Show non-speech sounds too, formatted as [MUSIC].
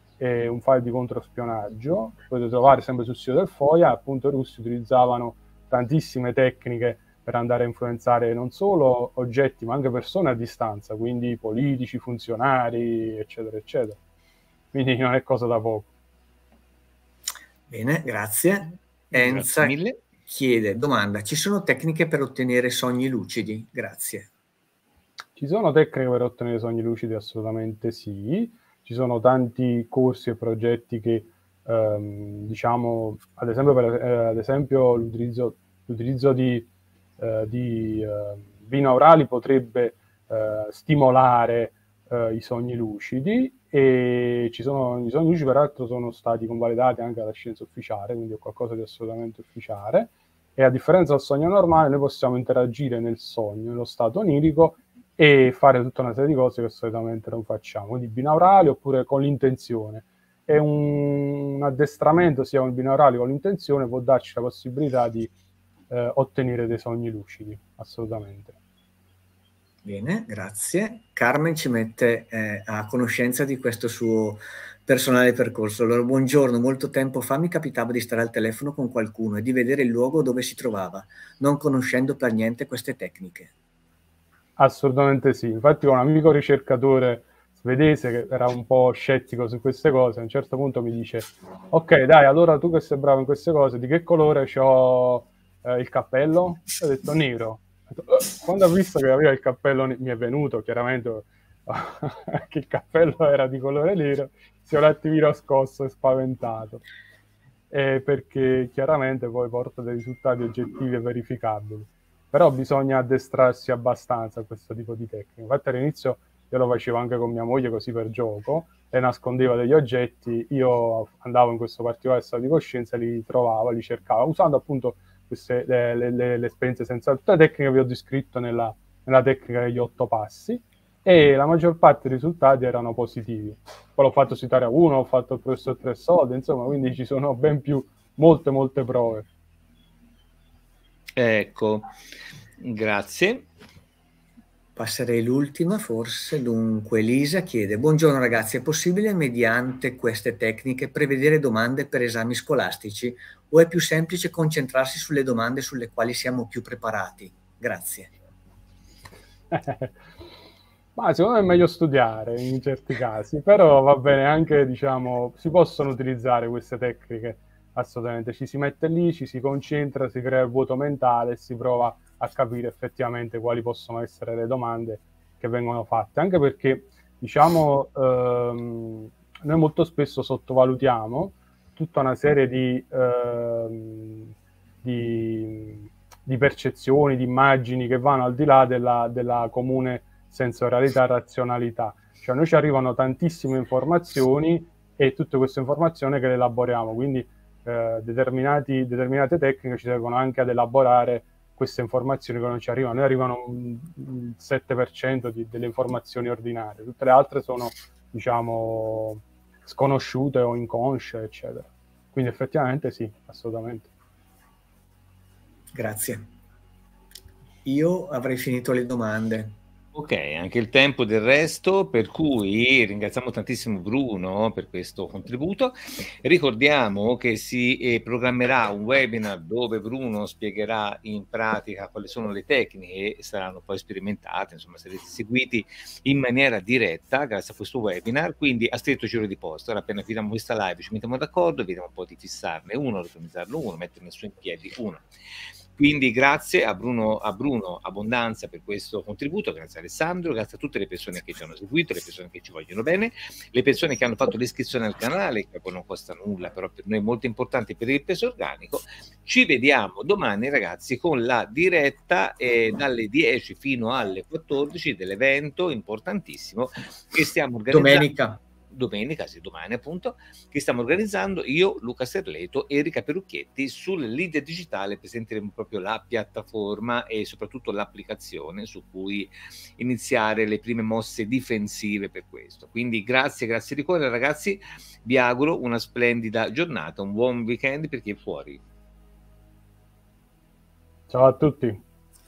e un file di controspionaggio, potete trovare sempre sul sito del FOIA, appunto i russi utilizzavano tantissime tecniche per andare a influenzare non solo oggetti ma anche persone a distanza, quindi politici, funzionari, eccetera, eccetera. Quindi non è cosa da poco. Bene, grazie. Enza, grazie mille chiede, domanda, ci sono tecniche per ottenere sogni lucidi? Grazie. Ci sono tecniche per ottenere sogni lucidi? Assolutamente sì. Ci sono tanti corsi e progetti che, ehm, diciamo, ad esempio, per, eh, ad esempio l'utilizzo, l'utilizzo di, eh, di eh, binaurali potrebbe stimolare eh, i sogni lucidi e ci sono, i sogni lucidi peraltro sono stati convalidati anche dalla scienza ufficiale, quindi è qualcosa di assolutamente ufficiale e a differenza del sogno normale noi possiamo interagire nel sogno, nello stato onirico e fare tutta una serie di cose che solitamente non facciamo, quindi binaurali oppure con l'intenzione. e un, un addestramento sia un binaurale con l'intenzione può darci la possibilità di eh, ottenere dei sogni lucidi, assolutamente. Bene, grazie. Carmen ci mette eh, a conoscenza di questo suo personale percorso. Allora, buongiorno, molto tempo fa mi capitava di stare al telefono con qualcuno e di vedere il luogo dove si trovava, non conoscendo per niente queste tecniche. Assolutamente sì. Infatti, un amico ricercatore svedese che era un po' scettico su queste cose, a un certo punto mi dice: Ok, dai, allora tu che sei bravo in queste cose, di che colore ho eh, il cappello? E ho detto nero. Quando ho visto che aveva il cappello, mi è venuto chiaramente [LAUGHS] che il cappello era di colore nero, si è un attimino scosso e spaventato. Eh, perché chiaramente poi porta dei risultati oggettivi e verificabili però bisogna addestrarsi abbastanza a questo tipo di tecnica. Infatti all'inizio io lo facevo anche con mia moglie così per gioco, e nascondeva degli oggetti, io andavo in questo particolare stato di coscienza, li trovavo, li cercavo, usando appunto queste, le, le, le, le esperienze senza tutte le tecniche che vi ho descritto nella, nella tecnica degli otto passi, e la maggior parte dei risultati erano positivi. Poi l'ho fatto su Italia 1, ho fatto il professor Tre Soldi, insomma, quindi ci sono ben più, molte, molte prove. Ecco, grazie. Passerei l'ultima, forse. Dunque, Elisa chiede: Buongiorno ragazzi, è possibile mediante queste tecniche prevedere domande per esami scolastici o è più semplice concentrarsi sulle domande sulle quali siamo più preparati? Grazie. [LAUGHS] Ma secondo me è meglio studiare in certi casi, però va bene anche, diciamo, si possono utilizzare queste tecniche assolutamente. Ci si mette lì, ci si concentra, si crea il vuoto mentale e si prova a capire effettivamente quali possono essere le domande che vengono fatte. Anche perché, diciamo, ehm, noi molto spesso sottovalutiamo tutta una serie di, ehm, di, di percezioni, di immagini che vanno al di là della, della comune sensorialità razionalità. Cioè, noi ci arrivano tantissime informazioni e tutte queste informazioni che le elaboriamo, quindi eh, determinate tecniche ci servono anche ad elaborare queste informazioni che non ci arrivano. Noi arrivano il 7% di, delle informazioni ordinarie, tutte le altre sono, diciamo, sconosciute o inconsce, eccetera. Quindi effettivamente sì, assolutamente. Grazie. Io avrei finito le domande. Ok, anche il tempo del resto, per cui ringraziamo tantissimo Bruno per questo contributo. Ricordiamo che si eh, programmerà un webinar dove Bruno spiegherà in pratica quali sono le tecniche e saranno poi sperimentate, insomma sarete seguiti in maniera diretta grazie a questo webinar, quindi a stretto giro di posto. Ora appena finiamo questa live ci mettiamo d'accordo, vediamo un po' di fissarne uno, organizzarlo uno, metterne su in piedi uno. Quindi grazie a Bruno, a Bruno Abbondanza per questo contributo, grazie a Alessandro, grazie a tutte le persone che ci hanno seguito, le persone che ci vogliono bene, le persone che hanno fatto l'iscrizione al canale, che poi non costa nulla, però per noi è molto importante per il peso organico. Ci vediamo domani ragazzi con la diretta eh, dalle 10 fino alle 14 dell'evento importantissimo che stiamo organizzando. Domenica domenica, sì, domani appunto, che stiamo organizzando io, Luca Serleto e Erika Perucchietti sul leader digitale presenteremo proprio la piattaforma e soprattutto l'applicazione su cui iniziare le prime mosse difensive per questo. Quindi grazie, grazie di cuore ragazzi, vi auguro una splendida giornata, un buon weekend per chi è fuori. Ciao a tutti.